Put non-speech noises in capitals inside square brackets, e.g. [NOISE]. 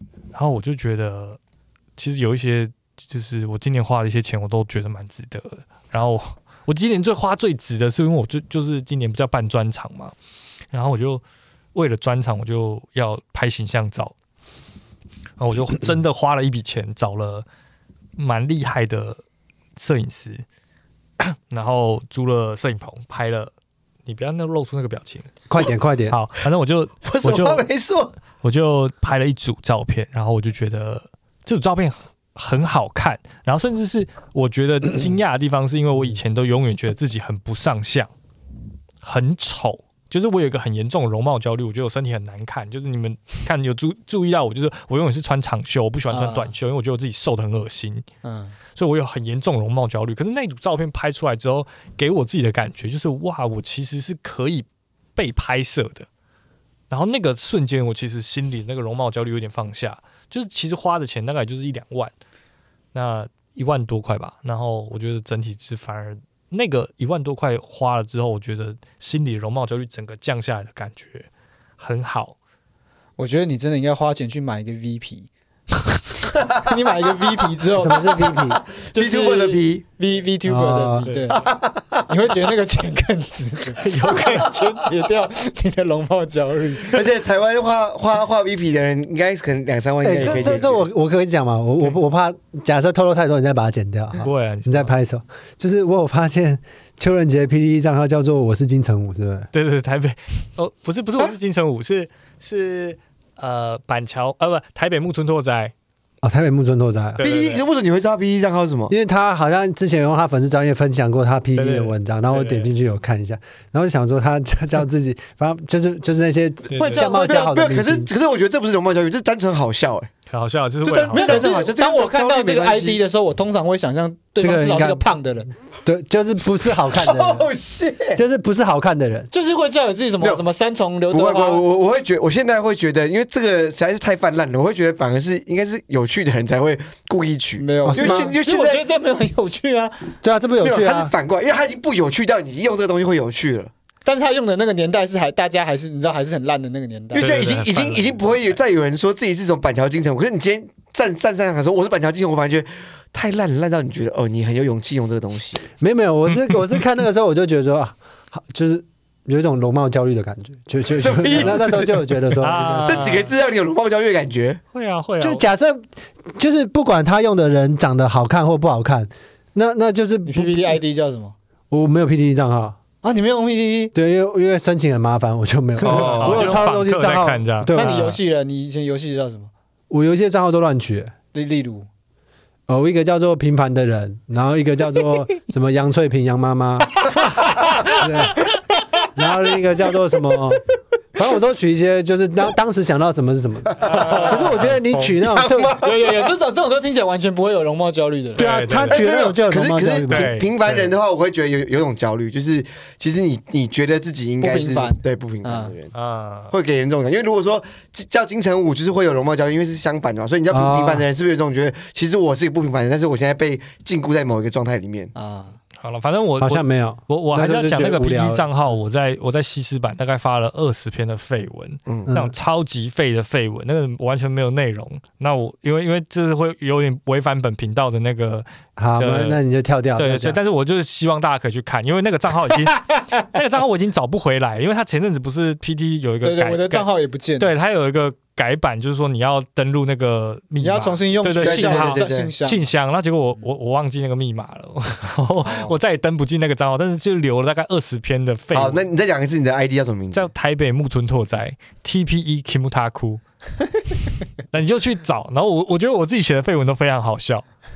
然后我就觉得，其实有一些就是我今年花的一些钱，我都觉得蛮值得的。然后我我今年最花最值的是因为我就就是今年不是要办专场嘛，然后我就为了专场我就要拍形象照，然后我就真的花了一笔钱找了蛮厉害的摄影师，然后租了摄影棚拍了。你不要那露出那个表情。快点，快点！好，反正我就为什 [LAUGHS] 我就么没说？我就拍了一组照片，然后我就觉得这组照片很好看，然后甚至是我觉得惊讶的地方，是因为我以前都永远觉得自己很不上相，很丑。就是我有一个很严重的容貌焦虑，我觉得我身体很难看。就是你们看有注注意到我，就是我永远是穿长袖，我不喜欢穿短袖，因为我觉得我自己瘦的很恶心。嗯，所以我有很严重容貌焦虑。可是那组照片拍出来之后，给我自己的感觉就是哇，我其实是可以被拍摄的。然后那个瞬间，我其实心里那个容貌焦虑有点放下，就是其实花的钱大概就是一两万，那一万多块吧。然后我觉得整体是反而那个一万多块花了之后，我觉得心里容貌焦虑整个降下来的感觉很好。我觉得你真的应该花钱去买一个 V 皮。你买一个 V 皮之后什，么是 V [LAUGHS] P？就是 Vtuber 的皮， V VTuber 的皮，对，你会觉得那个钱更值得，有可以先解掉你的容貌焦虑。而且台湾画画画 V 皮的人，应该可能两三万应哎、该也可这以解这决。这我我可以讲吗？我我我怕假设透露太多，你再把它剪掉。好不会啊，你再拍手，就是我有发现邱仁杰 P D 账号叫做我是金城武，是不是？对对对，台北哦，不是不是，我是金城武，是是呃板桥呃不台北木村拓哉，哦，台北木村拓哉。对 B 对 E，对为什么你会知道 B E 账号是什么？因为他好像之前用他粉丝专业分享过他 P D 对对的对文章，然后我对对点进去有看一下，然后就想说他叫叫自己，反正就是就是那些对会对这相样，貌没较好有的没有，明可是星。可是我觉得这不是容貌焦虑，这单纯好笑 [LAUGHS] 哎。很好笑，就是就为是了好没有，笑可但是好是像这个当我看到这个没关系 ID 的时候，我通常会想象对方这个至少应该是个胖的人，对，就是不是好看的 [LAUGHS] 人，Oh, shit！就是不是好看的人。就是会叫有自己什没么有什么三重刘不会德不会，我华。我我会觉，我现在会觉得，因为这个实在是太泛滥了，我会觉得反而是应该是有趣的人才会故意取，没有哦因是为吗现因为其实现我觉在得这没有很有趣啊，对啊，这不有没趣有，它啊是！反过来，因为它已经不有趣到你用这个东西会有趣了，但是他用的那个年代是还大家还是你知道还是很烂的那个年代因为，现在已经对对对已泛经滥已经不会有再有人说自己是从板桥金城，可是你今天站站上来说我是板桥金城，我反而觉得太烂了，烂到你觉得哦，你很有勇气用这个东西。没有没有，我是我是看那个时候我就觉得说，啊，好，就是有一种容貌焦虑的感觉，就就就什么意思那那时候就有觉得说， [LAUGHS] 啊这几个字让你有容貌焦虑的感觉，会啊会啊，就假设就是不管他用的人长得好看或不好看，那那就是你 PPT ID 叫什么我没有 P D 账号，啊？你没有 PPT，对，因为因为申请很麻烦，我就没有。哦我有超多东西就访账客在号看这样，对，啊那你游，戏了？你以前游戏叫什么？我有一些账号都乱取。例例如，哦，一个叫做平凡的人，然后一个叫做什么杨翠萍杨妈妈，对，然后另一个叫做什么，哦反正我都取一些，就是当当时想到什么是什么。啊可是我觉得你取那种特，有有有，这种这种就听起来完全不会有容貌焦虑的人。对啊，对对他对取哎没那有种就有可容是貌可焦是虑吧。对平平凡人的话，我会觉得有有种焦虑，就是其实你你觉得自己应该不是平凡对不平凡的人。啊，会给人这种感觉，因为如果说叫金城武，就是会有容貌焦虑，因为是相反的嘛，所以你叫平哦平凡的人，是不是有种觉得，其实我是一个不平凡的人，但是我现在被禁锢在某一个状态里面？啊，好了，反正我好像没有，我我我还是要讲那那就就觉个得无聊 PPT 了账号，我在我在西施版大概发了二十篇的绯闻，嗯，那种超级废的绯闻，那个完全没有内容。那我因为因为这是会有点违反本频道的那个好，对那那你就跳啊掉。对对跳对，掉但是我就是希望大家可以去看，因为那个账号已 [LAUGHS] 经那个账号我已经找不回来，因为他前阵子不是 PT 有一个对对，改我的账号，号也不见了，对他有一个改版，就是说你要登录那个密码，你要重新用对对学校信号的对对对信箱。信箱，那结果我我我忘记那个密码了， [LAUGHS] 哦我我再也登不进那个账号，但是就留了大概二十篇的废好，文那你再讲一次你的 ID 叫什么名字？叫台北木村拓哉 T P E [LAUGHS] Kimutaku，那你就去找，然后我我觉得我自己写的废文都非常好笑，